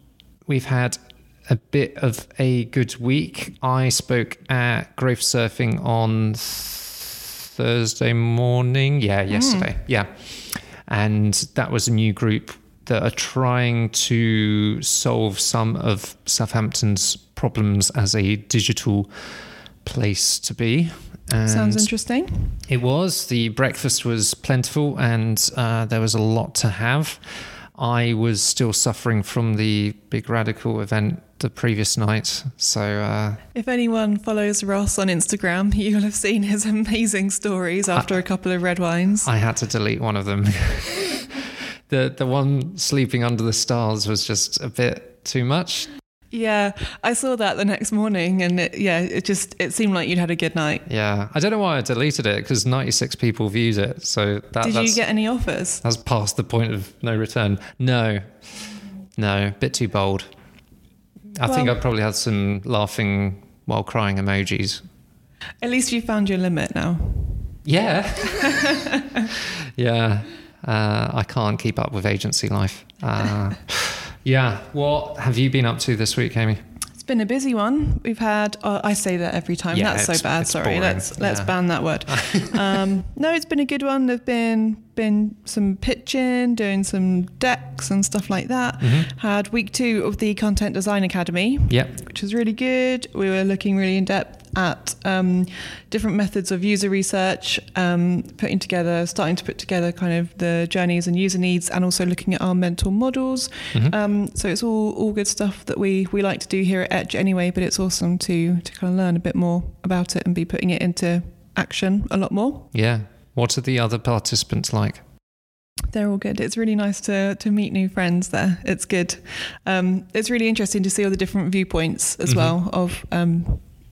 we've had a bit of a good week. I spoke at Growth Surfing on Thursday morning. Yeah, yesterday. Yeah. And that was a new group that are trying to solve some of Southampton's problems as a digital place to be. And Sounds interesting. it was. The breakfast was plentiful and uh, there was a lot to have. I was still suffering from the big radical event the previous night. So, uh, If anyone follows Ross on Instagram, you'll have seen his amazing stories after a couple of red wines. I had to delete one of them. the the one sleeping under the stars was just a bit too much. Yeah, I saw that the next morning, and it, yeah, it just it seemed like you'd had a good night. Yeah, I don't know why I deleted it because 96 people viewed it. So that, Did that's, you get any offers? that's past the point of no return. No, no, bit too bold. I think I Well- probably had some laughing while crying emojis. At least you found your limit now. Yeah. yeah. Uh, I can't keep up with agency life. Uh, yeah. What have you been up to this week, Amy? It's been a busy one. We've had. Uh, I say that every time. Yeah, That's so bad. Sorry. boring. Let's let's Yeah. ban that word. um, no, it's been a good one. There've been been some pitching, doing some decks and stuff like that. Mm-hmm. Had week two of the Content Design Academy. Yep. which was really good. We were looking really in depth at um, different methods of user research, um, putting together, starting to put together kind of the journeys and user needs, and also looking at our mental models. Mhm. Um, so it's all all good stuff that we we like to do here at Etch anyway. But it's awesome to to kind of learn a bit more about it and be putting it into action a lot more. Yeah. What are the other participants like? They're all good. It's really nice to to meet new friends there. It's good. Um, it's really interesting to see all the different viewpoints as Mhm. well of um,